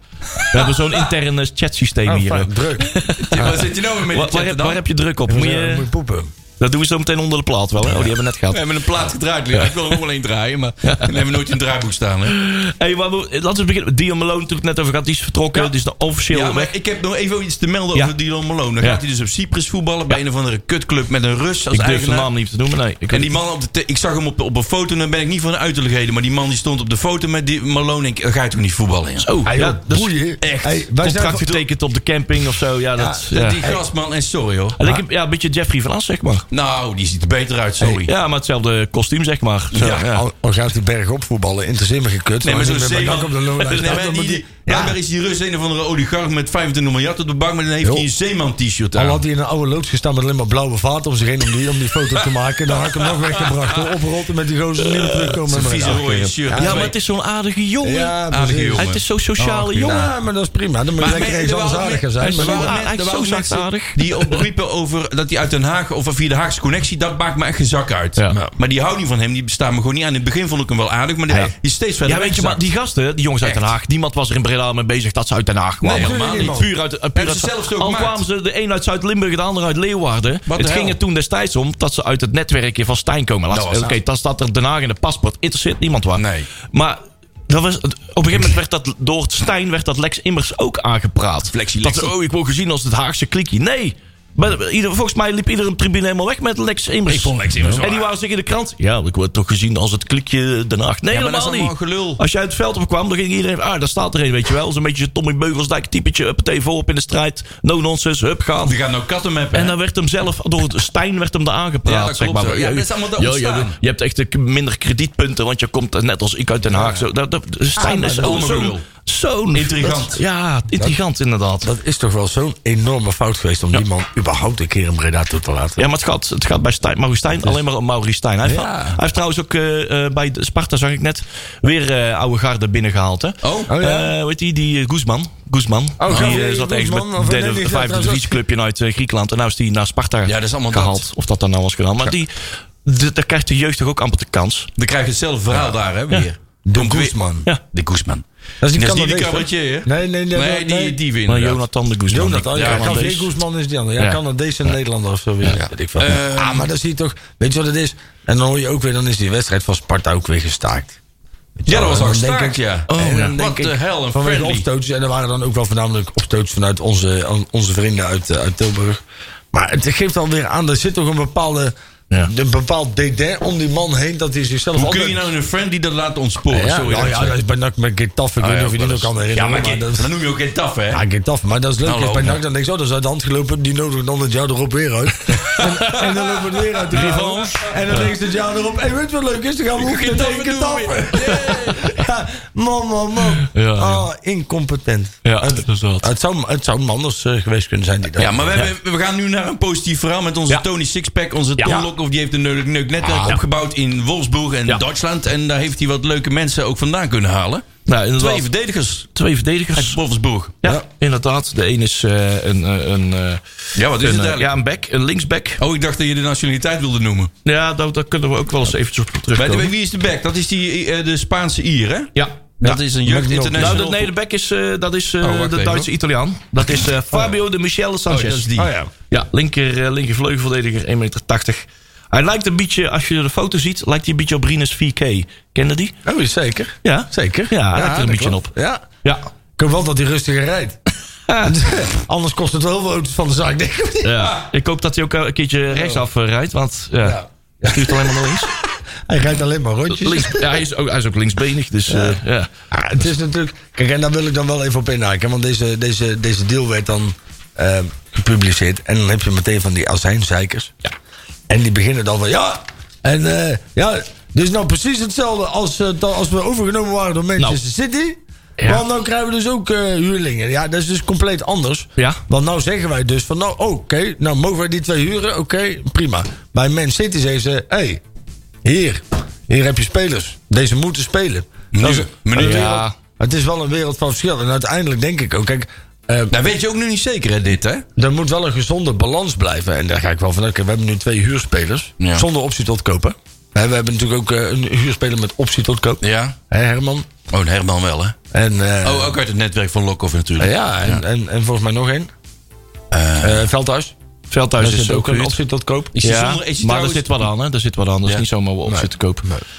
We hebben zo'n intern eh, chatsysteem Oh, hier. fuck, eh. druk. Waar zit je nou weer met die Waar, waar, chatten heb, dan? waar heb je druk op? Moet Moet je, je, moet poepen. dat doen we zo meteen onder de plaat wel. Hè? Oh, die hebben we net gehad. We hebben een plaat gedraaid, Leon. Ik wil er nog wel één draaien, maar dan hebben we nooit in het draaiboek staan. Hè? Hey, waar we- laten we beginnen. Dion Malone, natuurlijk net over gehad, die is vertrokken. Die is dan officieel Ja, maar weg. ik heb nog even iets te melden Ja. over Dylan Malone. Dan Ja. gaat hij dus op Cyprus voetballen bij een of andere kutclub met een Rus als Ik durf zijn eigenaar. naam niet te noemen. Nee, ik En weet die het. man, op de te- ik zag hem op, op een foto, en dan ben ik niet van de uiterlijkheden, maar die man die stond op de foto met die Malone. Ik, ga je toch niet voetballen? Ja. Oh, Hey, ja, joh, dat is boeien. echt. Hey, wij zijn contract getekend op de camping of zo. Ja, dat, ja. Die gastman, en sorry hoor. Hij lijkt een- ja, een beetje Jeffrey van As, zeg maar. Nou, die ziet er beter uit, sorry. Ja, maar hetzelfde kostuum, zeg maar. Zo, Ja. ja, Al, al gaat die berg op voetballen, interesseert me gekut. Nee, maar zo'n als ik met mijn zeeman... dak op de loonlijst Nee, sta, maar dan die, moet die, die- blijkbaar is die Rus een of andere oligarch met 25 miljard op de bank... maar dan heeft Joh. hij een zeeman-t-shirt Al aan. had hij in een oude loods gestaan met alleen maar blauwe vaten om zich heen om die, om die foto te maken. Dan had ik hem nog weggebracht. hoor. Oprolt en met die gozer niet meer terugkomen. Een Maar- vieze rode shirt. ja, maar het is zo'n aardige jongen. Ja, Aardige precies. jongen. Hij- het is zo'n sociale Ja, jongen. maar dat is prima. Dan moet je Maar lekker men- eens er anders waren aardiger men- zijn. Hij is Maar Er zo- dan- waren Ah, hij men- is er waren zo mensen zachtaardig. Die opriepen over dat hij uit Den Haag of via de Haagse connectie, dat maakt me echt geen zak uit. Ja. Maar- Maar die houding van hem, die bestaat me gewoon niet aan. In het begin vond ik hem wel aardig, maar die, die is steeds verder Ja, weet je, maar weggezakt. die gasten, die jongens uit Echt. Nou, Den Haag, niemand was er in Breda mee bezig dat ze uit Den Haag kwamen. Nee, helemaal niet. Puur uit, eh, puur ze uit zelf zo Al gemaakt. kwamen ze de een uit Zuid-Limburg, de ander uit Leeuwarden. Wat de het ging hel. er toen destijds om dat ze uit het netwerkje van Stijn komen. Laat- Dat was Oké, het. dat staat er Den Haag in het paspoort. Interesseert niemand waar. Nee. Maar dat was, op een gegeven moment werd dat door Stijn werd dat Lex Immers ook aangepraat. Flexie dat, Lex. ze, oh, ik word gezien als het Haagse klikje. Nee. Maar ieder, volgens mij liep iedere tribune helemaal weg met Lex Immers. Ik vond Lex Immers wel En die waren zich in de krant. Ja, ik word toch gezien als het klikje Den Haag. Nee, Ja, maar dat is helemaal niet. allemaal gelul. Als je uit het veld opkwam, dan ging iedereen... Ah, daar staat er een, weet je wel. Zo'n beetje Tommy Beugelsdijk typetje. Uppatee voorop in de strijd. No nonsense, hup, gaan. Die gaan nou katten mappen. En dan werd hem zelf, door Stijn werd hem daar aangepraat. Ja, dat zeg klopt maar. zo. Ja, dat is allemaal daar Ja, ontstaan. je- Je hebt echt eh, minder kredietpunten, want je komt eh, net als ik uit Den Haag. Zo, dat, dat- Stijn maar is Ah, dat ook is zo'n... gelul. Zo'n... Intrigant. dat- ja, intrigant inderdaad. Dat is toch wel zo'n enorme fout geweest om die man überhaupt een keer in Breda toe te laten. Ja, maar het gaat, het gaat bij Stijn, Maurice Stijn Dus- alleen maar om Maurice Stijn. Hij, heeft, Ja. hij heeft trouwens ook eh, eh, bij de Sparta, zag ik net, weer eh, oude garde binnengehaald. Hè? Oh. Oh, ja. Eh, weet die, die eh, Guzman. Guzman. Oh, die Gabriel eh, zat ergens Guzman, of met derde, nee, die vijfde gaat- divisieclubje uit eh, Griekenland. En nou is die naar Sparta Ja, dat is allemaal gehaald. dat. Of dat dan nou was gedaan. Maar die, de- daar krijgt de jeugd toch ook amper de kans. Dan krijg je hetzelfde verhaal daar, hè, weer. De Guzman. Ja. De Guzman. Dat is Dat is niet Canadees, die hè? cabaretier, hè? Nee, nee, nee. Nee, die, die winnen. Maar Jonathan de Guzman. Jonathan, Die- ja, Canadees. Javier Guzman is die andere. Ja, Ja. Canadees en Nederlander of zo. Weer. Weet ik veel. Eh, ah, maar dan zie je toch... Weet je wat het is? En dan hoor je ook weer... Dan is die wedstrijd van Sparta ook weer gestaakt. Weet je Ja, wel, dat was en ook dan denk staakt, ik- oh, ja. en dan denk Wat ik, de hel, een Vanwege de friendly. opstootjes. En er waren dan ook wel voornamelijk opstootjes vanuit onze, on- onze vrienden uit, eh, uit Tilburg. Maar het geeft alweer aan... Er zit toch een bepaalde... Ja. Een bepaald dédain om die man heen dat hij zichzelf Hoe kun altijd- je nou een friendly dat laten ontsporen? ja, Sorry, Oh nou ja, dat is bij NAC met Getafe. Ik weet niet of je die nog kan herinneren. Ja, maar, kijk, dat dat noem je ook geen taf, hè? ja, Getafe. Maar dat is leuk. Nou, is bij loop, NAC dan denk je, zo, dat is uit de hand gelopen. Die nodigen dan het jaar erop weer uit. en, en dan lopen het weer uit de Revanche. hand. En dan denk je het jaar erop. Hé, weet je wat leuk is? Dan gaan we oefenen tegen Getafe doen Getafe. Ja, man, man, man. Ja, ja. Ah, incompetent. Ja, dus- het, dat is wat. het zou, het zou Manders eh, geweest kunnen zijn. Die dat- Ja, maar we, hebben- we gaan nu naar een positief verhaal met onze Ja. Ah, Tony Sixpack. Onze Ton Lokhoff, die heeft een neuk, neuk netwerk eh, opgebouwd in Wolfsburg en Ja. Duitsland. En daar heeft hij wat leuke mensen ook vandaan kunnen halen. Nou, inderdaad. Twee verdedigers Twee uit verdedigers. Wolfsburg. Ja, inderdaad. De een is eh, een... eh, een eh, Ja, wat is het een, eh, ja, eigenlijk? een back, een linksback. Oh, ik dacht dat je de nationaliteit wilde noemen. Ja, daar, daar kunnen we ook wel eens eventjes op Weet terugkomen. weet wie is de back? Dat is die, eh, de Spaanse Ier, hè? Ja. Dat is een jeugd Magnol. Nou, international. de, nee, de back is, eh, dat is eh, Oh, wacht de even, Duitse Italiaan. Dat is eh, Fabio de Michele Oh, Sanchez. dat is die. Ja, linker, eh, linker vleugelverdediger, 1,80 meter. Hij lijkt een beetje, als je de foto ziet, lijkt hij een beetje op Rinus 4K. Kende die? Oh, zeker. Ja. Zeker. Ja, hij lijkt er een dat beetje klopt. op. Ja. Ja. Ik hoop wel dat hij rustiger rijdt. Anders kost het wel heel veel auto's van de zaak, denk ik. ja. Ik hoop dat hij ook eh, een keertje rechtsaf eh, rijdt, want ja, hij stuurt alleen maar naar links. Hij rijdt alleen maar rondjes. links ja, hij, is ook, hij is ook linksbenig, dus eh, ja. Ah, het is natuurlijk. Kijk, en daar wil ik dan wel even op inhaken. Want deze, deze, deze deal werd dan eh, gepubliceerd. En dan heb je meteen van die azijnzeikers. Ja. En die beginnen dan van ja. En eh, ja, dit is nou precies hetzelfde als, eh, dan- als we overgenomen waren door Manchester City. Ja. Want nou krijgen we dus ook eh, huurlingen. Ja, dat is dus compleet anders. Ja. Want nou zeggen wij dus van nou, oké, nou mogen wij die twee huren? Oké, prima. Bij Man City zeggen ze, hé, hey, hier, hier heb je spelers. Deze moeten spelen. Dat is- Nu, meneer. Ja. het is wel een wereld van verschil. En uiteindelijk denk ik ook, kijk, eh, Nou, weet je ook nu niet zeker, hè, dit, hè? er moet wel een gezonde balans blijven. En daar ga ik wel vanuit. Kijk, We hebben nu twee huurspelers Ja. zonder optie tot kopen. Hè, We hebben natuurlijk ook eh, een huurspeler met optie tot koop. Ja. Hè, Herman. Oh, Herman wel, hè? En, eh, Oh, ook uit het netwerk van Lokhoff natuurlijk. ja, en, En, en volgens mij nog één. Eh, Veldhuis. Veldhuis Daar is zit ook een gehuurd. optie tot koop. Is die Ja, zonder- is die maar daar trouwens- zit wat aan, hè? Daar zit wat aan. Dat is Ja. niet zomaar op zitten kopen.